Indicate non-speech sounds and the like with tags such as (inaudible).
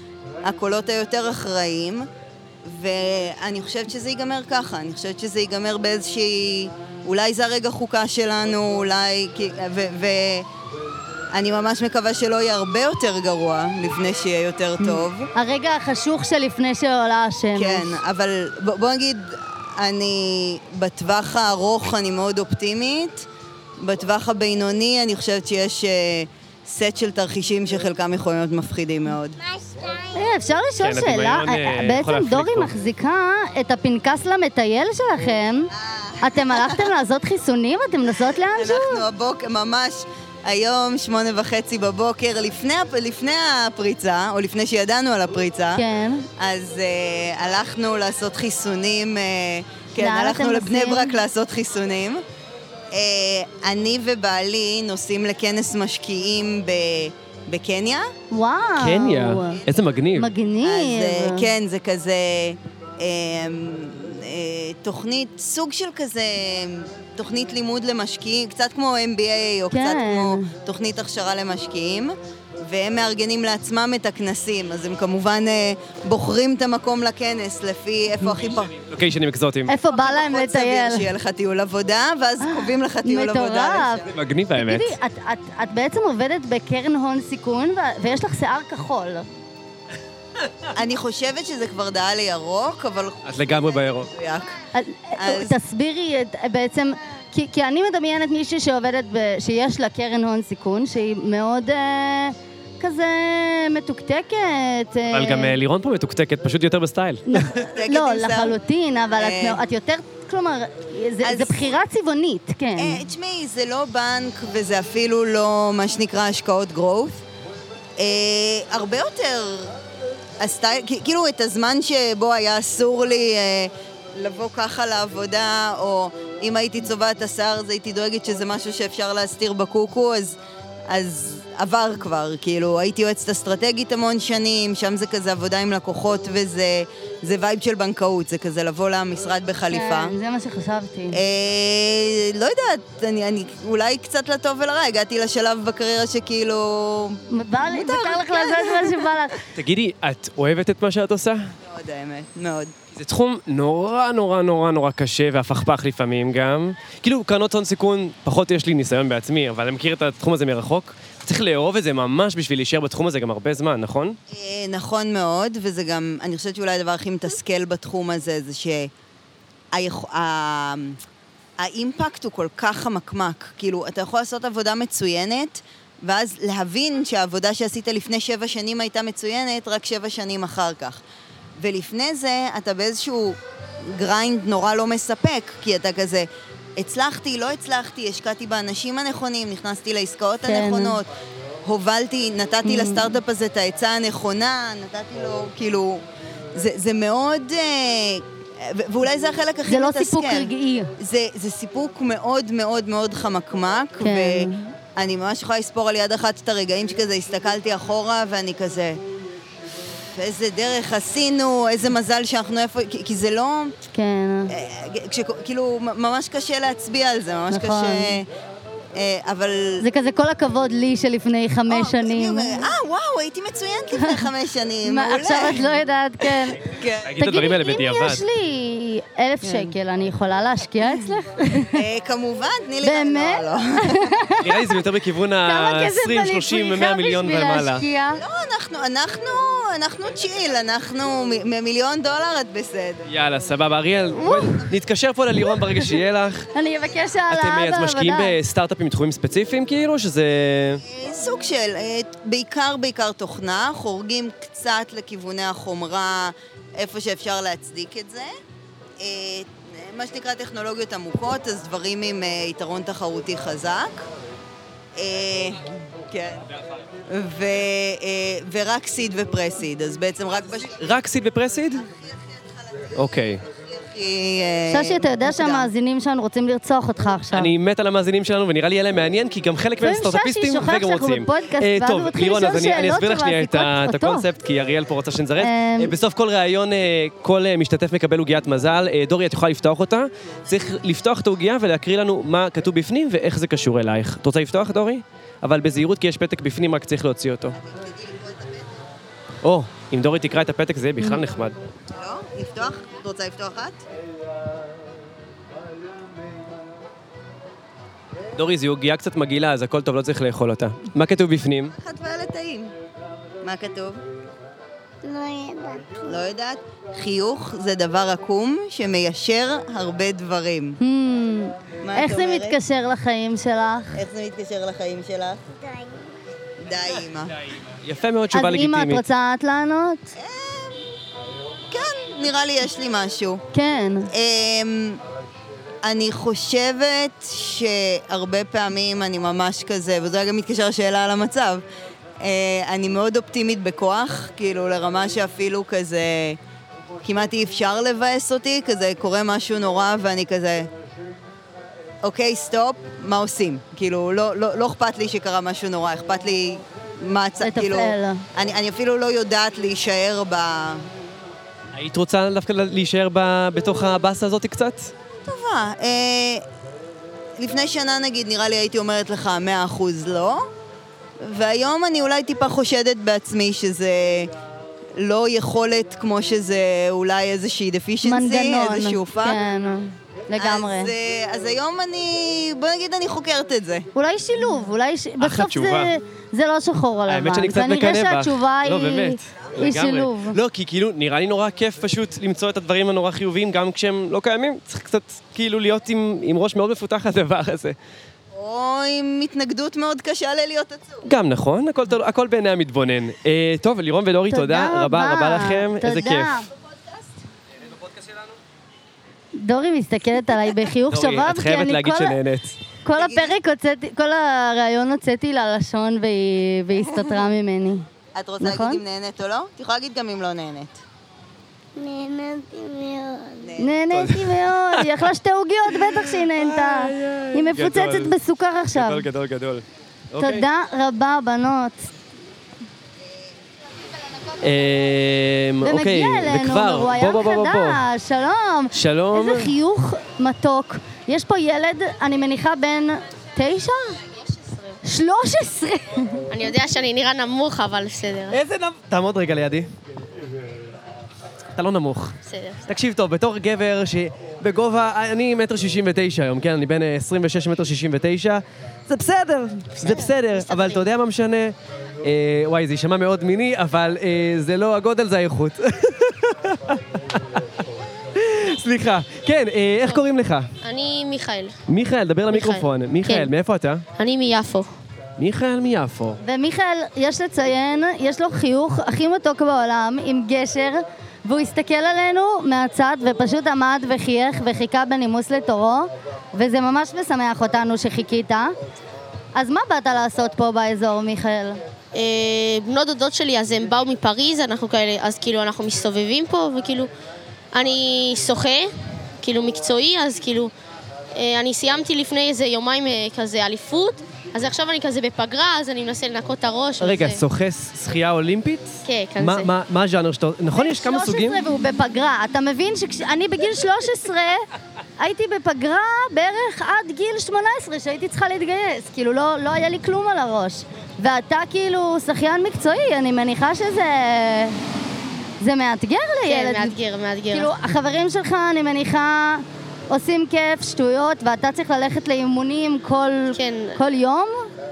הקולות היותר אחראיים, ואני חושבת שזה ייגמר ככה, אני חושבת שזה ייגמר באיזושהי, אולי זה הרגע חוקה שלנו, אולי, כי- ו... ו אני ממש מקווה שלא יהיה הרבה יותר גרוע לפני שיהיה יותר טוב. הרגע החשוך שלפני שעולה השמש. כן, אבל ב- בוא נגיד, אני בטווח הארוך אני מאוד אופטימית, בטווח הבינוני אני חושבת שיש אה, סט של תרחישים שחלקם יכולים להיות מפחידים מאוד. מה שתיים? אה, אפשר לשאול כן, את שאלה? בהיריון, אה, יכול בעצם להפליג דורי פה. מחזיקה את הפנקס למטייל שלכם. אה. אתם הלכתם לעשות חיסונים? אתם נוסעות לאנשהו? אנחנו הבוקר, ממש היום, שמונה וחצי בבוקר, לפני, הפ- לפני הפריצה, או לפני שידענו על הפריצה, כן. אז אה, הלכנו לעשות חיסונים, אה, כן, לאן הלכנו אתם לבני נוסעים? ברק לעשות חיסונים. אה, אני ובעלי נוסעים לכנס משקיעים ב, בקניה, וואו. קניה, איזה מגניב. מגניב. אז אה, כן, זה כזה אה, אה, תוכנית, סוג של כזה תוכנית לימוד למשקיעים, קצת כמו MBA או כן. קצת כמו תוכנית הכשרה למשקיעים. והם מארגנים לעצמם את הכנסים, אז הם כמובן אה, בוחרים את המקום לכנס לפי איפה הכי פחות לוקיישנים אקזוטיים. איפה בא להם פחות סביר לא לטייל? שיהיה לך טיול עבודה, ואז קובעים לך טיול עבודה. מטורף. זה מגניב האמת. תגידי, את, את, את בעצם עובדת בקרן הון סיכון, ו- ויש לך שיער כחול. אני חושבת שזה כבר דעה לירוק, אבל... את לגמרי בירוק. מדויק. אז, אז- תסבירי את, בעצם, כי, כי אני מדמיינת מישהי שעובדת, ב, שיש לה קרן הון סיכון, שהיא מאוד אה, כזה מתוקתקת. אה, אבל גם אה, לירון פה מתוקתקת, פשוט יותר בסטייל. לא, תגיד, ניסן. לחלוטין, אבל את, אה. מאו- את יותר, כלומר, זה, אז- זה בחירה צבעונית, כן. אה, תשמעי, זה לא בנק וזה אפילו לא מה שנקרא השקעות growth. אה, הרבה יותר הסטייל, כ- כאילו את הזמן שבו היה אסור לי אה, לבוא ככה לעבודה, או אם הייתי צובעת את השיער אז הייתי דואגת שזה משהו שאפשר להסתיר בקוקו, אז, אז עבר כבר, כאילו הייתי יועצת אסטרטגית המון שנים, שם זה כזה עבודה עם לקוחות וזה זה וייב של בנקאות, זה כזה לבוא למשרד בחליפה. כן, זה מה שחשבתי. אה, לא יודעת, אני, אני אולי קצת לטוב ולרע, הגעתי לשלב בקריירה שכאילו... בא לי- מותר לך לעשות כן. מה שבא לך. תגידי, את אוהבת את מה שאת עושה? מאוד האמת, מאוד. זה תחום נורא נורא נורא נורא קשה והפכפך לפעמים גם. כאילו קרנות הון סיכון, פחות יש לי ניסיון בעצמי, אבל אני מכיר את התחום הזה מרחוק. צריך לאהוב את זה ממש בשביל להישאר בתחום הזה גם הרבה זמן, נכון? אה, נכון מאוד, וזה גם, אני חושבת שאולי הדבר הכי מתסכל בתחום הזה זה ש... היכ- ה- האימפקט הוא כל כך חמקמק. כאילו, אתה יכול לעשות עבודה מצוינת, ואז להבין שהעבודה שעשית לפני שבע שנים הייתה מצוינת, רק שבע שנים אחר כך. ולפני זה, אתה באיזשהו גריינד נורא לא מספק, כי אתה כזה, הצלחתי, לא הצלחתי, השקעתי באנשים הנכונים, נכנסתי לעסקאות כן. הנכונות, הובלתי, נתתי לסטארט-אפ הזה את העצה הנכונה, נתתי לו, כאילו... זה, זה מאוד... אה, ו- ואולי זה החלק הכי זה לא מתסכל. סיפוק רגעי. זה, זה סיפוק מאוד מאוד מאוד חמקמק, כן. ואני ממש יכולה לספור על יד אחת את הרגעים שכזה הסתכלתי אחורה, ואני כזה, איזה דרך עשינו, איזה מזל שאנחנו איפה, כי, כי זה לא, כן. אה, כש, כאילו, מ- ממש קשה להצביע על זה, ממש נכון. קשה... אה, אבל... זה כזה כל הכבוד לי שלפני חמש או, שנים. אני אומרת, אה, וואו, הייתי (laughs) מצוינת לפני חמש שנים, מה, מעולה. עכשיו את לא יודעת, כן. כן. להגיד את הדברים האלה תגידי, בדיעבד. אם יש לי אלף כן. שקל, אני יכולה להשקיע אצלך? אה, כמובן, תני לי... באמת? לא, (laughs) לא. (laughs) נראה לי זה יותר בכיוון כמה ה-20, כסף אני 30, צריכה 100 מיליון בשביל ומעלה. להשקיע? לא, אנחנו, אנחנו, אנחנו צ'יל, אנחנו מ- ממיליון דולר את בסדר. יאללה, סבבה, אריאל, בואי נתקשר פה ללירון ברגע שיהיה לך. אני אבקש העלאה אתם בעבודה. אה, אז משקיעים בסטארט-אפים מתחומים ספציפיים, כאילו, שזה... אה, סוג של, אה, בעיקר בעיקר תוכנה, חורגים קצת לכיווני החומרה, איפה שאפשר להצדיק את זה. אה, מה שנקרא טכנולוגיות עמוקות, אז דברים עם אה, יתרון תחרותי חזק. אה, כן. ו, אה, ורק סיד ופרסיד, אז בעצם רק בש... רק סיד ופרסיד? אוקיי. כי, אה, ששי, אתה יודע מוקדם. שהמאזינים שלנו רוצים לרצוח אותך עכשיו. אני מת על המאזינים שלנו, ונראה לי יהיה להם מעניין, כי גם חלק מהם לפעמים ששי סטארט-אפיסטים שוכח וגם שאנחנו רוצים. בפודקאסט, אה, ואז הוא טוב, מתחיל לירון, לשאול אז אני- אני שאלות אסביר לך שנייה את ה- שמעסיקות את אותו. הקונספט, כי אריאל פה רוצה שנזרז. אמ, אה, בסוף כל ראיון, אה, כל אה, משתתף מקבל עוגיית מזל. אה, דורי, את יכולה לפתוח אותה. צריך לפתוח את העוגייה ולהקריא לנו מה כתוב בפנים ואיך זה קשור אלייך. את רוצה לפתוח, דורי? אבל בזהירות, כי יש פתק בפנים, רק צריך להוציא אותו. או, אם דורי תקרא את הפתק זה יהיה בכלל אמ. נחמד. לא? לפתוח? את רוצה לפתוח את? דורי, זו עוגייה קצת מגעילה, אז הכל טוב, לא צריך לאכול אותה. מה כתוב בפנים? אחת ואלה טעים. מה כתוב? לא ידעתי. לא יודעת. חיוך זה דבר עקום שמיישר הרבה דברים. Hmm, מה את איך זה אומרת? מתקשר לחיים שלך? איך זה מתקשר לחיים שלך? די, אימא. יפה מאוד, אז תשובה אימא, את לגיטימית. רוצה את לענות? כן, נראה לי יש לי משהו. כן. אמ, אני חושבת שהרבה פעמים אני ממש כזה, וזה גם מתקשר לשאלה על המצב. אה, אני מאוד אופטימית בכוח, כאילו לרמה שאפילו כזה כמעט אי אפשר לבאס אותי, כזה קורה משהו נורא ואני כזה, אוקיי, סטופ, מה עושים? כאילו, לא, לא, לא אכפת לי שקרה משהו נורא, אכפת לי מה צ... לטפל. כאילו, אני, אני אפילו לא יודעת להישאר ב... היית רוצה דווקא להישאר ב- בתוך הבאסה הזאת קצת? טובה. אה, לפני שנה נגיד, נראה לי הייתי אומרת לך 100% לא, והיום אני אולי טיפה חושדת בעצמי שזה לא יכולת כמו שזה אולי איזושהי דפישנסי, מנגנון. איזשהו פאק. כן, אז, לגמרי. אה, אז היום אני, בוא נגיד אני חוקרת את זה. אולי שילוב, אולי ש... בסוף תשובה. זה, זה לא שחור על לבן. האמת שאני קצת מקנא בך. כנראה שהתשובה לא, היא, באמת. היא לגמרי. שילוב. לא, כי כאילו, נראה לי נורא כיף פשוט למצוא את הדברים הנורא חיוביים, גם כשהם לא קיימים. צריך קצת כאילו להיות עם, עם ראש מאוד מפותח לדבר הזה. או עם התנגדות מאוד קשה ללהיות עצוב. גם נכון, הכל, תל- הכל בעיני המתבונן. אה, טוב, לירון ולאורי, תודה, רבה רבה לכם, איזה תודה. כיף. דורי מסתכלת עליי בחיוך דורי, שובב, אוקיי, את כי חייבת אני להגיד כן, כל- שנהנית. כל הפרק הוצאתי, כל הריאיון הוצאתי לה לשון והיא והיא הסתתרה ממני. את רוצה נכון. להגיד אם נהנית או לא? את יכולה להגיד גם אם לא נהנית. נהניתי מאוד. נהניתי מאוד, היא אכלה שתי עוגיות, בטח שהיא נהנתה. היא מפוצצת גדול. בסוכר עכשיו. גדול, גדול, גדול. אוקיי. תודה רבה, בנות. אמ, אוקיי, ומגיע אלינו וכבר, בוא, בוא, בוא, מרואיין בוא, בוא. חדש, שלום. שלום. איזה חיוך מתוק. יש פה ילד, אני מניחה בן תשע? 13. אני יודע שאני נראה נמוך, אבל בסדר, איזה נמוך. תעמוד רגע לידי. אתה לא נמוך. בסדר. תקשיב טוב, בתור גבר שבגובה, אני מטר שישים ותשע היום, כן? אני בן אה, 26 מטר שישים ותשע. זה בסדר, זה בסדר, אבל אתה יודע מה משנה? אה, וואי, זה יישמע מאוד מיני, אבל אה, זה לא הגודל, זה האיכות. (laughs) סליחה. כן, אה, איך קוראים לך? אני מיכאל, מיכאל, דבר למיקרופון. מיכאל, כן. מאיפה אתה? אני מיפו. מיכאל מיפו. ומיכאל, יש לציין, יש לו חיוך הכי מתוק בעולם, עם גשר, והוא הסתכל עלינו מהצד ופשוט עמד וחייך וחיכה בנימוס לתורו, וזה ממש משמח אותנו שחיכית. אז מה באת לעשות פה באזור, מיכאל? אה, בנות דודות שלי, אז הם באו מפריז, אנחנו כאלה, אז כאילו אנחנו מסתובבים פה, וכאילו, אני שוחה, כאילו מקצועי, אז כאילו, אה, אני סיימתי לפני איזה יומיים אה, כזה אליפות, אז עכשיו אני כזה בפגרה, אז אני מנסה לנקות את הראש. רגע, וזה. שוחה שחייה אולימפית? כן, כזה. מה- מה- נכון, מה הז'אנר שאתה... נכון, יש כמה סוגים? 13 והוא בפגרה. אתה מבין שאני בגיל 13 הייתי בפגרה בערך עד גיל 18, שהייתי צריכה להתגייס. כאילו, לא, לא היה לי כלום על הראש. ואתה כאילו שחיין מקצועי, אני מניחה שזה... זה מאתגר לילד. כן, מאתגר, מאתגר. כאילו, החברים שלך, אני מניחה, עושים כיף, שטויות, ואתה צריך ללכת לאימונים כל, כן. כל יום?